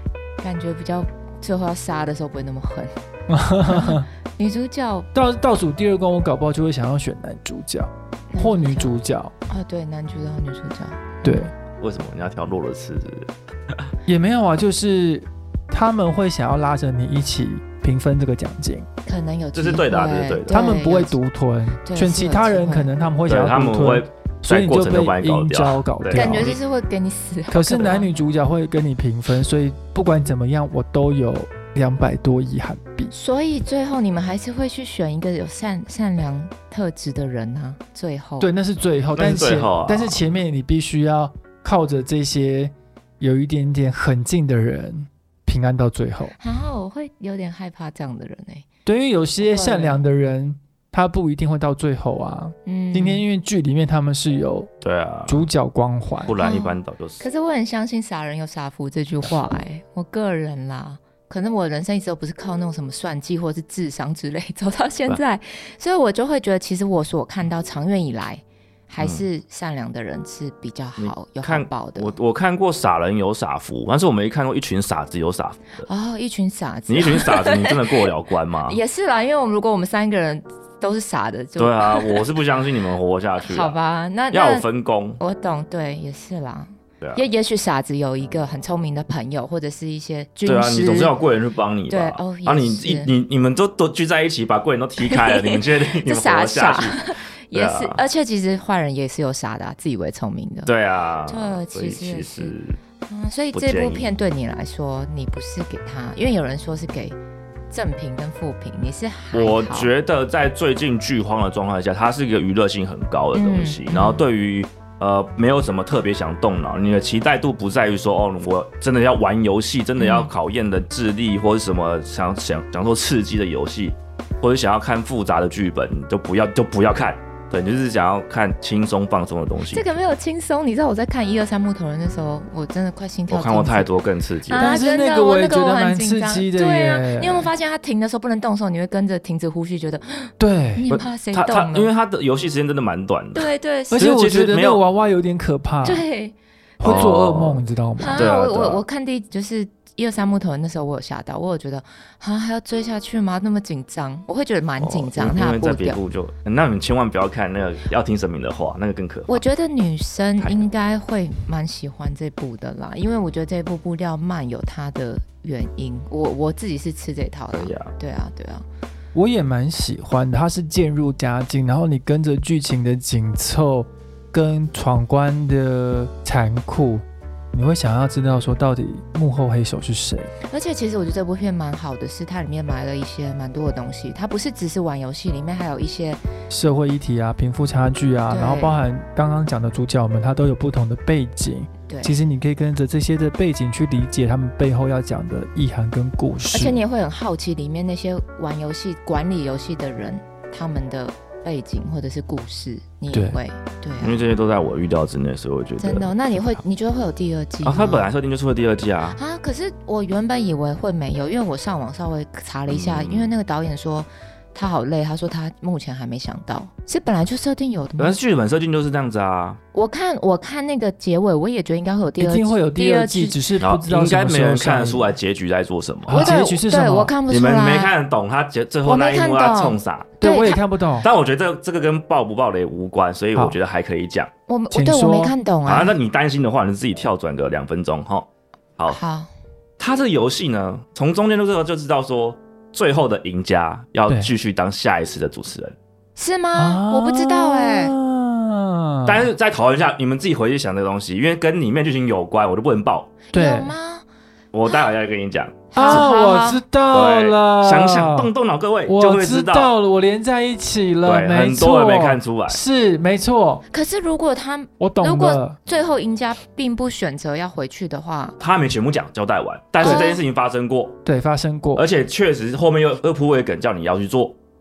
感觉比较最后要杀的时候不会那么狠。 女主角到倒数第二关，我搞不好就会想要选男主角嗯或女主角，啊，对，男主角、女主角，对，为什么你要挑弱的刺？是不是也没有啊，就是他们会想要拉着你一起平分这个奖金，可能有这机是对的啊会这是对的他们不会有独吞，对选是其有他机人会可能他们会想对，要他独们会吞，所以在你过就程中把被你搞阴掉招搞对掉感觉了就是会给你死。可是好怕男女主角会跟你平分，所以不管怎么样，我都有两百多亿韩币。所以最后你们还是会去选一个有善善良特质的人啊。最后，对，，那是最后，那但是前最后啊但是前面你必须要靠着这些有一点点狠劲的人平安到最后。然啊后我会有点害怕这样的人哎、对，因为有些会善良的人，他不一定会到最后啊。嗯，今天因为剧里面他们是有对啊，主角光环，不然一般早就死可。是我很相信“傻人有傻福”这句话哎、我个人啦，可能我人生一直都不是靠那种什么算计或是智商之类走到现在，所以我就会觉得，其实我所看到长远以来，还是善良的人是比较嗯好、有看好报的。我我看过傻人有傻福，但是我没看过一群傻子有傻福的。哦，一群傻子你一群傻 ？子，你真的过得了关吗也是啦，因为我们如果我们三个人都是傻的，就对啊，我是不相信你们活下去啊。好吧，那要有那分工。我懂，对，也是啦。对啊也也许傻子有一个很聪明的朋友，或者是一些军对啊，你师，总是要有贵人去帮你吧对？哦也啊，你是一你你们都都聚在一起，把贵人都踢开了，你们确 定你这们活傻得下傻去？，也是对啊。而且其实坏人也是有傻的啊、自以为聪明的。对啊， 这所以其实也其是实嗯，所以不这建部议片对你来说，你不是给他，因为有人说是给正评跟负评，你是还我好觉得在最近剧荒的状态下，它是一个娱乐性很高的东西。嗯然后对于呃没有什么特别想动脑，你的期待度不在于说哦，我真的要玩游戏，真的要嗯考验的智力或者什么想想享受刺激的游戏，或者想要看复杂的剧本，你就不要就不要看。对，你就是想要看轻松放松的东西这。个没有轻松。你知道我在看一二三木头人的时候，我真的快心跳我停止。看过太多更刺激的。但是真的那个我也那觉得很蛮紧刺张激的对啊，耶你有没有发现他停的时候不能动手，你会跟着停止呼吸，觉得嗯对，你不很怕谁他他动，因为了？他的游戏时间真的蛮短的。对对是而且我觉得没那有个娃娃有点可怕，对会做噩哦梦，你知道吗？啊！对啊我对啊我我看第一就是一二三木头人那时候，我有吓到，我有觉得啊还要追下去吗？那么紧张，我会觉得蛮紧哦张因他为的因为在步别调。部就，那你们千万不要看那个要听神明的话，那个更可怕。我觉得女生太应该会蛮喜欢这部的啦，因为我觉得这部步调慢有它的原因，我我自己是吃这套的可以。啊，对啊，对啊，我也蛮喜欢的，它是渐入佳境，然后你跟着剧情的紧凑跟闯关的残酷，你会想要知道说到底幕后黑手是谁。而且其实我觉得这部片蛮好的，是它里面埋了一些蛮多的东西，它不是只是玩游戏，里面还有一些社会议题啊，贫富差距啊，对然后包含刚刚讲的主角们，他都有不同的背景。对，其实你可以跟着这些的背景去理解他们背后要讲的意涵跟故事。而且你也会很好奇里面那些玩游戏、管理游戏的人他们的背景或者是故事，你也对嗯会对因为啊，这些都在我预料之内，所以我觉得真的哦、那你会你觉得会有第二季吗？哦啊，他本来设定就是会第二季啊，啊，可是我原本以为会没有，因为我上网稍微查了一下，嗯因为那个导演说他好累，他说他目前还没想到，是本来就设定有的但吗是？剧本设定就是这样子啊，我看我看那个结尾，我也觉得应该会有第一二季，定会有第二季，第只是然不后知道应什该么没时候人看啊上得映出来。结局在做什么。啊我结对局是什么对我看不你出来，们没看得懂他结最后我没那一幕看要懂冲啥？对，对我也他看不懂。但我觉得这个跟爆不爆雷无关，所以我好觉得还可以讲我们请对我没说看懂啊啊。。那你担心的话，你自己跳转个两分钟哈。好，好，他这个游戏呢，从中间的时候就知道说，最后的赢家要对嗯继续当下一次的主持人。是吗？我不知道哎、啊但是再讨论一下，你们自己回去想这个东西，因为跟里面剧情有关，我就不能爆。对有吗？我待会再跟你讲。啊，好好我好知道了，想想动动脑，各位就我会知道。道了，我连在一起了，对，没很错，多人没看出来。是没错，可是如果他我如懂果了。最后赢家并不选择要回去的话，他还没全部讲交代完，但是对这件事情发生过，对，发生过而，且确实后面又又铺了一个梗叫你要去做，